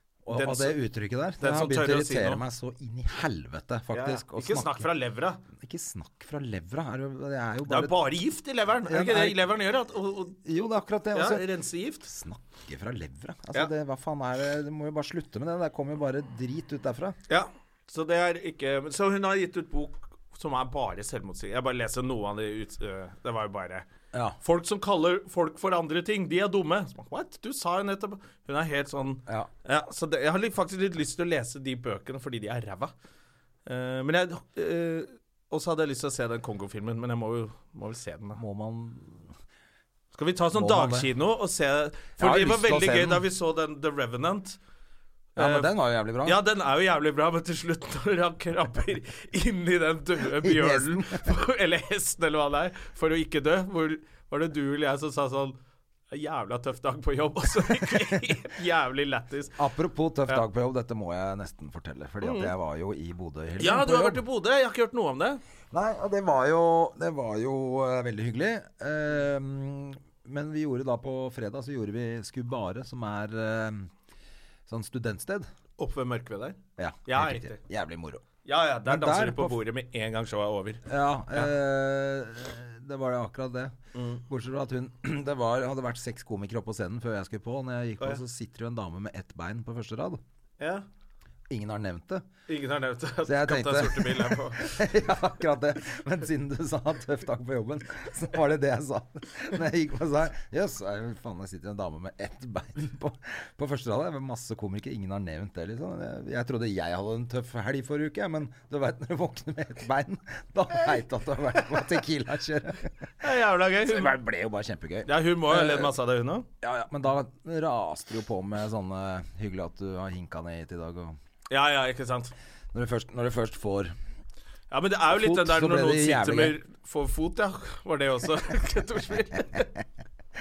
Og, Den og det uttrykket der, det den har som begynt tør å å si irritere noe. meg så inn i helvete, faktisk. Ikke snakk fra levra. Ikke snakk fra levra. Er jo- Det er jo Det er bare bare gift i leveren. Er det ikke Ja, Altså, det er- leveren gjør? At, og, og, Jo, det er akkurat det. ja, Også. rensegift. Snakke fra levra? Altså, Ja. det, hva faen er det? Du må jo bare slutte med det. Det kommer jo bare drit ut derfra. Ja. Så det er ikke Så hun har gitt ut bok som er bare selvmotsigende. Jeg bare leser noe av det ut øh, Det var jo bare Ja. Folk som kaller folk for andre ting, de er dumme. Så, What? Du sa jo nettopp Hun er helt sånn Ja. så det, jeg har litt, faktisk litt lyst til å lese de bøkene fordi de er ræva. Eh, men jeg eh, Og så hadde jeg lyst til å se den Kongo-filmen, men jeg må jo må vel se den, da. Må man Skal vi ta sånn Må man det? dagkino og se Jeg For har det var lyst til å veldig se gøy den. da vi så den The Revenant. Ja, Eh, men den var jo jævlig bra. Ja, den er jo jævlig bra, men til slutt når han krabber inni den døde I bjørnen, eller hesten eller hva det er, for å ikke dø, hvor var det du eller jeg som sa sånn Jævla tøff dag på jobb, og så gikk vi helt jævlig lættis. Apropos tøff dag på jobb, dette må jeg nesten fortelle. Fordi at jeg var jo i Bodø i helgen. Mm. Ja, på du har jobb. vært i Bodø, jeg har ikke hørt noe om det. Nei, og det var jo, det var jo eh, veldig hyggelig. Ehm, men vi gjorde da på fredag så gjorde vi Skubare, som er eh, sånn studentsted. Oppe ved Mørkved der. Ja, Ja, helt riktig. riktig. Jævlig moro. Ja, ja, der Men danser der de på på- bordet med en gang showet er over. Ja, eh, det var det akkurat det. Mm. Bortsett fra at hun Det var, hadde vært seks komikere oppe på scenen før jeg skulle på. Og når jeg gikk på, Å, ja. så sitter jo en dame med ett bein på første rad. Ja. Ingen har nevnt det. Ingen har nevnt at Så jeg Kaptein tenkte- Sortebil er på. ja, akkurat det. Men siden du sa tøff dag på jobben, så var det det jeg sa. Når jeg gikk på og sa jøss, yes, faen, jeg sitter en dame med ett bein på, på første rad. Det er Masse komikere, ingen har nevnt det, liksom. Jeg, jeg trodde jeg hadde en tøff helg forrige uke, men du veit når du våkner med ett bein, da veit du at du har vært på Tequila-kjøret. Det er jævla gøy. Det Hun, bare- ble jo bare kjempegøy. ja, hun må jo ha ledd masse av det, hun òg. Ja, ja. Men da raste det jo på med sånne 'hyggelig at du har hinka ned hit i dag', og Ja, ja, ikke sant. Når du først, når du først får Ja, men det er jo litt Fot, den der så når ble noen det sitter jævlig med For fot, ja. Var det også et ordspill?